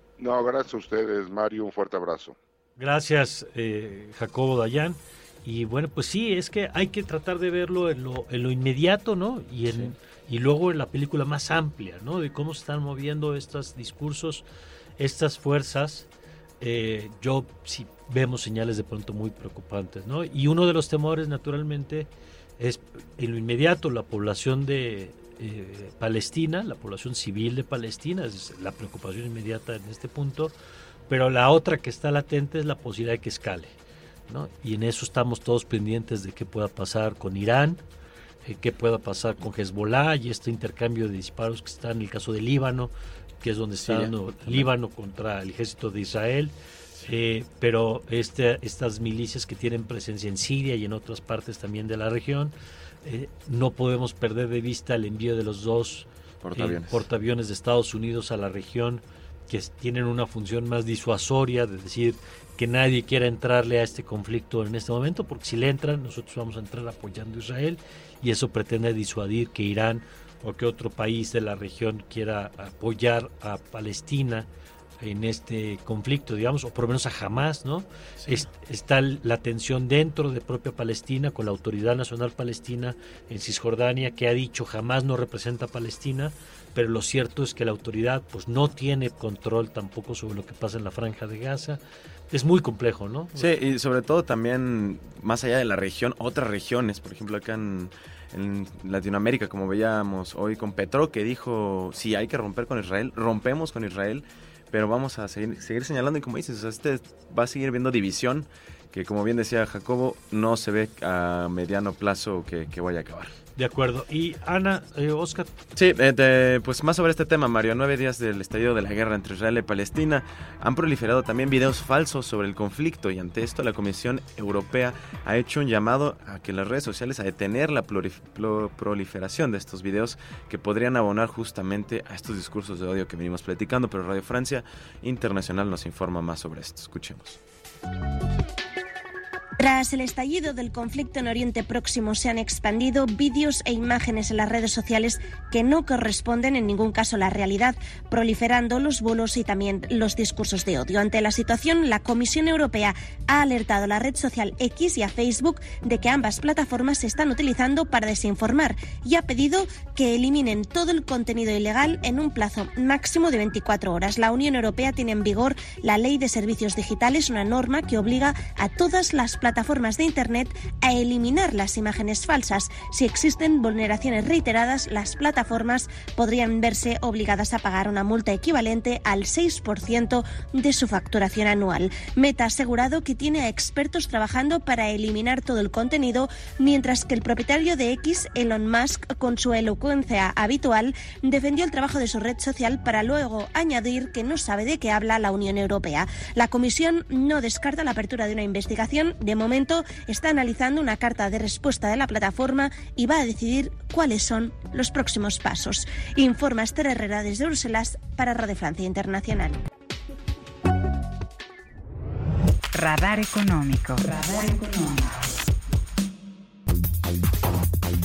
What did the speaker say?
No, gracias a ustedes, Mario, un fuerte abrazo. Gracias, eh, Jacobo Dayan. Y bueno, pues sí, es que hay que tratar de verlo en lo, en lo inmediato, ¿no? Y, en, y luego en la película más amplia, ¿no? De cómo se están moviendo estos discursos, estas fuerzas. Eh, yo sí vemos señales de pronto muy preocupantes, ¿no? Y uno de los temores, naturalmente, es en lo inmediato la población de eh, Palestina, la población civil de Palestina, es la preocupación inmediata en este punto, pero la otra que está latente es la posibilidad de que escale. ¿no? Y en eso estamos todos pendientes de qué pueda pasar con Irán, eh, qué pueda pasar con Hezbollah y este intercambio de disparos que está en el caso de Líbano, que es donde está dando Líbano contra el ejército de Israel. Eh, pero este, estas milicias que tienen presencia en Siria y en otras partes también de la región, eh, no podemos perder de vista el envío de los dos portaaviones. portaaviones de Estados Unidos a la región que tienen una función más disuasoria, de decir que nadie quiera entrarle a este conflicto en este momento, porque si le entran, nosotros vamos a entrar apoyando a Israel y eso pretende disuadir que Irán o que otro país de la región quiera apoyar a Palestina en este conflicto, digamos, o por lo menos a jamás, ¿no? está la tensión dentro de propia Palestina con la Autoridad Nacional Palestina en Cisjordania que ha dicho jamás no representa a Palestina, pero lo cierto es que la autoridad pues no tiene control tampoco sobre lo que pasa en la franja de Gaza. Es muy complejo, ¿no? Sí, y sobre todo también más allá de la región, otras regiones, por ejemplo acá en, en Latinoamérica, como veíamos hoy con Petro, que dijo, si hay que romper con Israel, rompemos con Israel pero vamos a seguir, seguir señalando y como dices, este va a seguir viendo división que como bien decía Jacobo, no se ve a mediano plazo que, que vaya a acabar. De acuerdo. Y Ana, eh, Oscar. Sí, eh, pues más sobre este tema, Mario. nueve días del estallido de la guerra entre Israel y Palestina, han proliferado también videos falsos sobre el conflicto y ante esto la Comisión Europea ha hecho un llamado a que las redes sociales a detener la proliferación de estos videos que podrían abonar justamente a estos discursos de odio que venimos platicando, pero Radio Francia Internacional nos informa más sobre esto. Escuchemos. Tras el estallido del conflicto en Oriente Próximo se han expandido vídeos e imágenes en las redes sociales que no corresponden en ningún caso a la realidad, proliferando los bulos y también los discursos de odio. Ante la situación, la Comisión Europea ha alertado a la red social X y a Facebook de que ambas plataformas se están utilizando para desinformar y ha pedido que eliminen todo el contenido ilegal en un plazo máximo de 24 horas. La Unión Europea tiene en vigor la Ley de Servicios Digitales, una norma que obliga a todas las plataformas de Internet a eliminar las imágenes falsas. Si existen vulneraciones reiteradas, las plataformas podrían verse obligadas a pagar una multa equivalente al 6% de su facturación anual. Meta ha asegurado que tiene a expertos trabajando para eliminar todo el contenido, mientras que el propietario de X, Elon Musk, con su elocuencia habitual, defendió el trabajo de su red social para luego añadir que no sabe de qué habla la Unión Europea. La Comisión no descarta la apertura de una investigación de momento está analizando una carta de respuesta de la plataforma y va a decidir cuáles son los próximos pasos. Informa Esther Herrera desde Bruselas para Radio Francia Internacional. Radar económico. Radar económico.